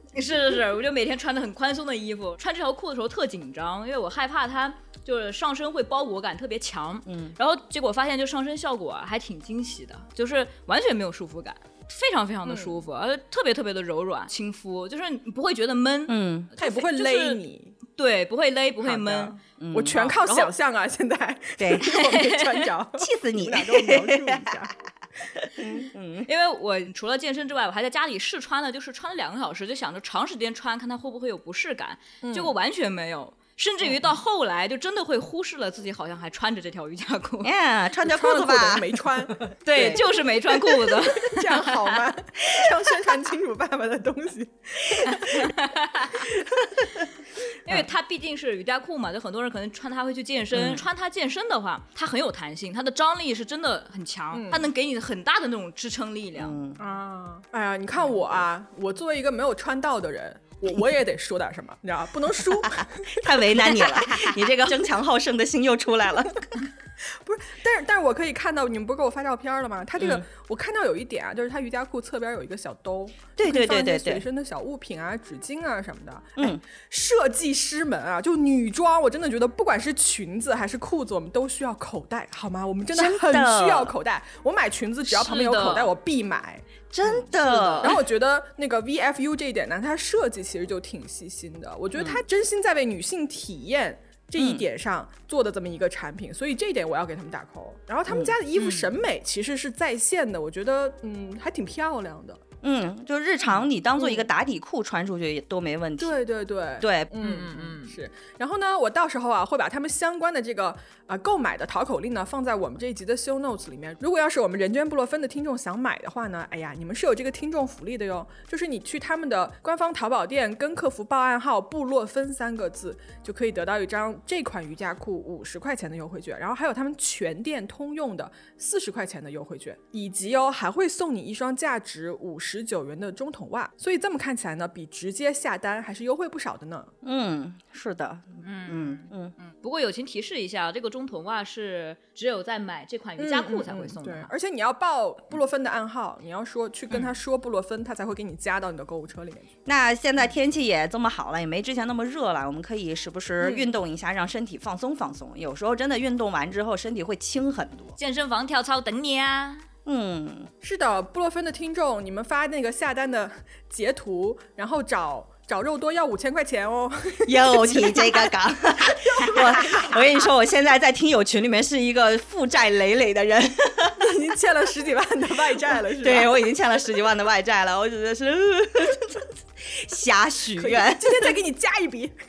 是是是，我就每天穿的很宽松的衣服，穿这条裤子的时候特紧张，因为我害怕它就是上身会包裹感特别强。嗯，然后结果发现就上身效果啊还挺惊喜的，就是完全没有束缚感，非常非常嗯的舒服，而且特别特别的柔软亲肤，就是你不会觉得闷，嗯，他也不会就是勒你，对，不会勒，不不会闷。， 我全靠想象啊！现在 对我没穿着， 气 死你你们！俩 给我描述一下。因为我除了健身之外，我还在家里试穿了，就是穿了两个小时，就想着长时间穿，看它会不会有不适感，嗯结果完全没有。甚至于到后来，就真的会忽视了自己好像还穿着这条瑜伽裤，呀，穿条裤穿了子裤子吧。没穿， 对，就是没穿裤子。这样好吗？这样宣传清楚爸爸的东 西。因为它毕竟是瑜伽裤嘛，就很多人可能穿它会去健身，穿它健身的话，它很有弹性，它的张力是真的很强，它能给你很大的那种支撑力量。嗯，啊，哎呀，你看我啊，我作为一个没有穿到的人，我我也得说点什么，你知道吧不能输。 太为难你 了，你这个争强好胜的心又出来了。不是，但是但是我可以看到，你们不是给我发照片了吗？它这嗯个、我看到有一点啊，就是它瑜伽裤侧边有一个小兜，对就可以对对放一些对对随身的小物品啊、纸巾啊什么的。嗯，设计师们啊，就女装，我真的觉得不管是裙子还是裤子，我们都需要口袋，好吗？我们真的真的很需要口袋。我买裙子只要旁边有是的口袋，我必买。真然的，后我觉得那个 VFU 这一点呢，它设计其实就挺细心的。我觉得它真心在为女性体验这一点上做的这么一个产品，所以这一点我要给他们打 call。然后他们家的衣服审美其实是在线的，我觉得嗯还挺漂亮的。嗯，就日常你当做一个打底裤穿出去也都没问题。对对对。对，嗯嗯是，然后呢，我到时候啊会把他们相关的这个啊、呃购买的淘口令呢放在我们这一集的 show notes 里面。如果要是我们人间布洛芬的听众想买的话呢，哎呀，你们是有这个听众福利的哟，就是你去他们的官方淘宝店跟客服报暗号“布洛芬”三个字，就可以得到一张这款瑜伽裤五十块钱的优惠券，然后还有他们全店通用的四十块钱的优惠券，以及哦还会送你一双价值五十。十九元的中筒袜，所以这么看起来呢，比直接下单还是优惠不少的呢。嗯，是的，嗯嗯嗯，嗯。不过友情提示一下，这个中筒袜是只有在买这款瑜伽裤才会送嗯的嗯对哈，。而且你要报布洛芬的暗号，你要说去跟他说布洛芬，他才会给你加到你的购物车里面去。那现在天气也这么好了，也没之前那么热了，我们可以时不时嗯运动一下，让身体放松放松。有时候真的运动完之后，身体会轻很多。健身房跳操等你啊！嗯，是的，布洛芬的听众，你们发那个下单的截图，然后找找肉多要五千块钱哦。 有你这个梗，我我跟你说，我现在在听友群里面是一个负债累累的人，已经欠了十几万的外债了，是吧？对我已经欠了十几万的外债了，我觉得是 瞎许可以愿，今天再给你加一笔。